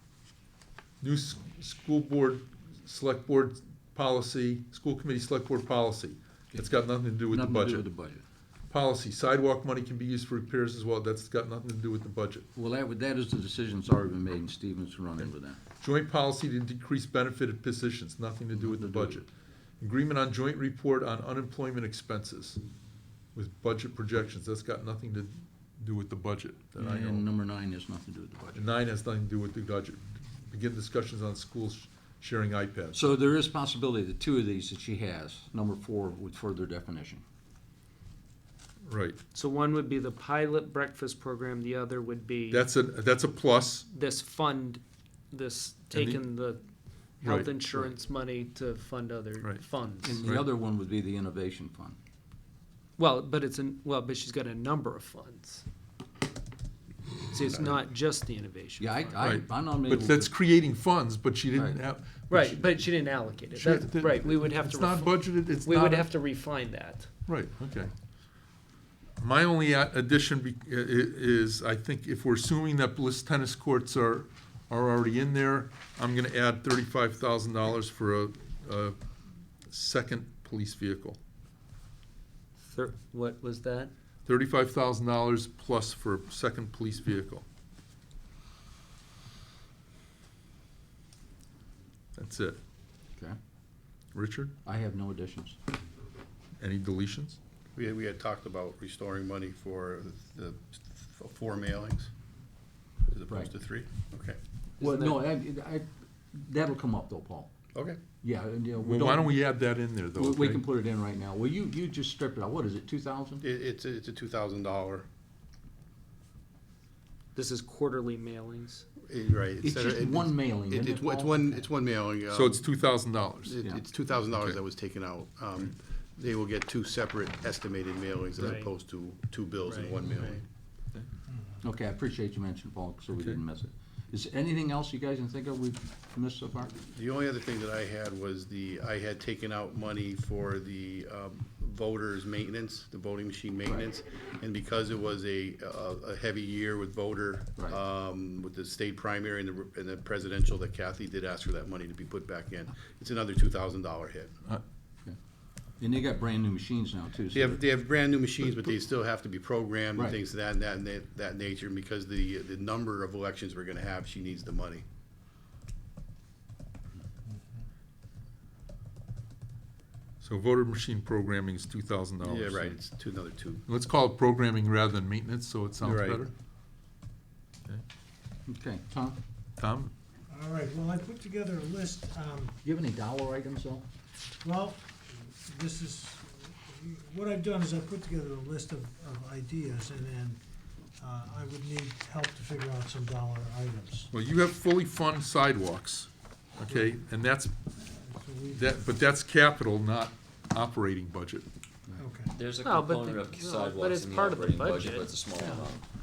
new s- school board, select board policy, school committee select board policy. It's got nothing to do with the Nothing to do budget. With the budget. Policy, sidewalk money can be used for repairs as well, that's got nothing to do with the budget. Well, that, would- that is the decision that's already been made, and Stevens running with that. Joint policy to decrease benefited positions, nothing to do with the budget. Agreement on joint report on unemployment expenses with budget projections, that's got nothing to do with the budget that I know of. And number nine has nothing to do with the budget. And nine has nothing to do with the budget. Begin discussions on schools sharing iPads. So there is possibility that two of these that she has, number four with further definition. Right. So one would be the pilot breakfast program, the other would be That's a, that's a plus. this fund, this, the- taking the Right, health right. insurance money to fund other Right. funds. And the Right. other one would be the innovation fund. Well, but it's an, well, but she's got a number of funds. See, it's not just the innovation. Yeah, I, fund. I, Right. I'm not able But that's to. creating funds, but she didn't Right. have. Right, but she didn't allocate it, Sure, That's- th- right, we would have to. It's not refi- budgeted, it's We not, would have to refine that. right, okay. My only a- addition be- i- i- is, I think if we're assuming that Bliss tennis courts are, are already in there, I'm gonna add thirty-five thousand dollars for a, a second police vehicle. Thir- what was that? Thirty-five thousand dollars plus for a second police vehicle. That's it. Okay. Richard, I have no additions. any deletions? We had, we had talked about restoring money for the f- four mailings as opposed to three? Okay, Well, Isn't no, I, I, that'll come up though, Paul. okay. Yeah, and, you know, we Well, don't. why don't we add that in there, though? We, we okay? can put it in right now. Well, you, you just stripped it out. What is it, two thousand? It, it's, a- it's a two thousand dollar, This is quarterly mailings. eh, right. It's instead of- just one mailing, It, isn't it's, it, one- it's Paul? one, it's one mailing. So um, it's two thousand dollars? it- Yeah. It's two thousand dollars Okay. that was taken out. Um, they will get two separate estimated mailings as Right. opposed to two bills in Right, one mailing. Okay, I appreciate you mentioning Paul, so we didn't miss it. Is there anything else you guys can think of we've missed so far? The only other thing that I had was the, I had taken out money for the um, voters' maintenance, the voting machine maintenance. And because it was a, a a heavy year with voter, Right. um, with the state primary and the, and the presidential, that Kathy did ask for that money to be put back in. It's another two thousand dollar hit. And they got brand-new machines now, too. so They have, they have brand-new machines, but they still have to be programmed and Right. things of that, and that, and that- that nature. And because the, the number of elections we're gonna have, she needs the money. So voter machine programming is two thousand Oh, dollars? Yeah, right, it's two, another two. Let's call it programming rather than maintenance, so it sounds Right. better. Okay, Tom, Tom? All right, well, I put together a list, um, do you have any dollar items, though? well, this is, what I've done is I put together a list of, of ideas and then, uh, I would need help to figure out some dollar items. Well, you have fully funded sidewalks, okay, and that's, So we, that, but that's capital, not operating budget. okay, There's a Well, but component the- of well, but sidewalks it's in the part of the operating budget, budget. but it's a small amount.